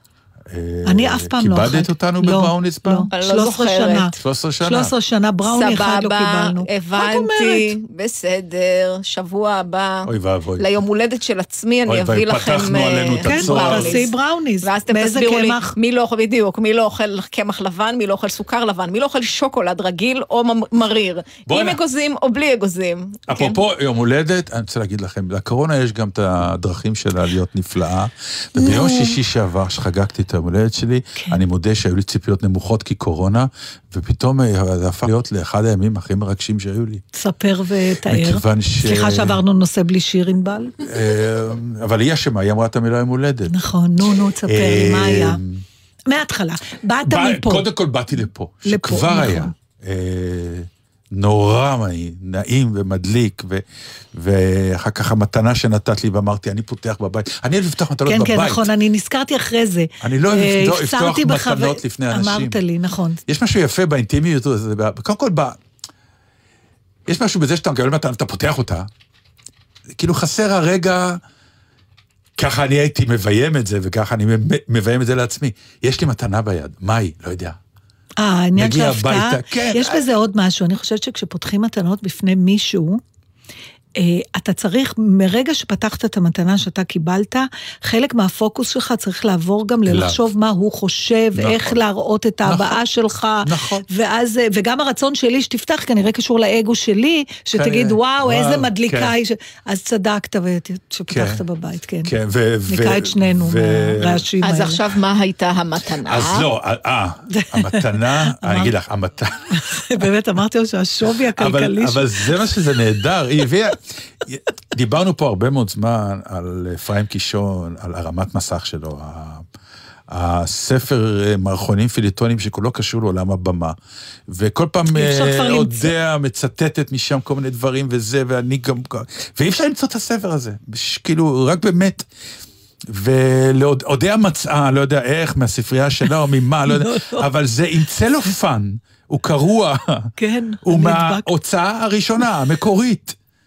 אה, אני אף פעם לא אכלתי. כיבדת אותנו לא, בבראוניס פעם? לא, אני לא 13 זוכרת. שנה. 13 שנה. 13 שנה, בראוני אחד לא קיבלנו. סבבה. הבנתי, בסדר, שבוע הבא. אוי ואבוי. ליום הולדת של עצמי אני אוי אביא ואבוי, לכם... פתחנו אה, עלינו את כן, הצוהר. תעשי בראוניס. ואז אתם תסבירו לי? מי לא אוכל, בדיוק, מי לא אוכל קמח לבן, מי לא אוכל סוכר לבן, מי לא אוכל שוקולד רגיל או מריר. עם אגוזים או בלי אגוזים. כן? אפרופו יום הולדת, אני רוצה להגיד לכם, לקורונה יש גם את הדרכים שלה להיות נפלאה. וביום שישי שעבר, שחגגתי את היום הולדת שלי, כן. אני מודה שהיו לי ציפיות נמוכות כי קורונה, ופתאום אה, זה הפך להיות לאחד הימים הכי מרגשים שהיו לי. תספר ותאר. מכיוון ש- סליחה שעברנו נושא בלי שיר ענבל. אה, אבל היא אשמה, היא אמרה את המילה יום הולדת. נכון, נו, נו, תספר לי, מה היה? אה, מההתחלה. באת בא- מפה. קודם כל באתי לפה, לפה, שכבר נכון. היה. נורא נעים, נעים ומדליק, ו- ואחר כך המתנה שנתת לי ואמרתי, אני פותח בבית. אני אוהב לפתוח מתנות כן, בבית. כן, נכון, אני נזכרתי אחרי זה. אני לא אוהב אה, לפתוח- בך מתנות לפני אנשים. אמרת לי, נכון. יש משהו יפה באינטימיות הזאת, קודם כל, ב... יש משהו בזה שאתה מקבל מתנה ואתה פותח אותה, כאילו חסר הרגע, ככה אני הייתי מביים את זה, וככה אני מביים את זה לעצמי. יש לי מתנה ביד, מה היא? לא יודע. אה, העניין של מגיע ההפתעה, כן. יש בזה עוד משהו, אני חושבת שכשפותחים מתנות בפני מישהו, אה, אתה צריך, מרגע שפתחת את המתנה שאתה קיבלת, חלק מהפוקוס שלך צריך לעבור גם. ללחשוב מה הוא חושב, נכון. איך להראות את ההבעה שלך. נכון. ואז, אה, וגם הרצון שלי שתפתח כנראה קשור לאגו שלי, שתגיד. וואו, וואו, איזה מדליקה כן. היא. ש-" אז צדקת שפתחת כן. בבית, כן. כן, ו... ניקה את שנינו מהרעשים האלה. אז עכשיו מה הייתה המתנה? אז לא, אה, המתנה, אני אגיד לך, המתנה, באמת, אמרתי לו שהשווי הכלכלי אבל זה מה שזה נהדר, היא הביאה, דיברנו פה הרבה מאוד זמן על אפרים קישון, על הרמת מסך שלו, הספר אה, מערכונים פיליטונים שכולו קשור לעולם הבמה. וכל פעם אפשר אה, מצטטת משם כל מיני דברים וזה, ואני גם... ואי אפשר למצוא את הספר הזה, כאילו, רק באמת. ולאודיה מצאה, לא יודע איך, מהספרייה שלה או ממה, לא יודע, אבל זה עם צלופן, הוא קרוע. כן, הוא. מההוצאה הראשונה, המקורית.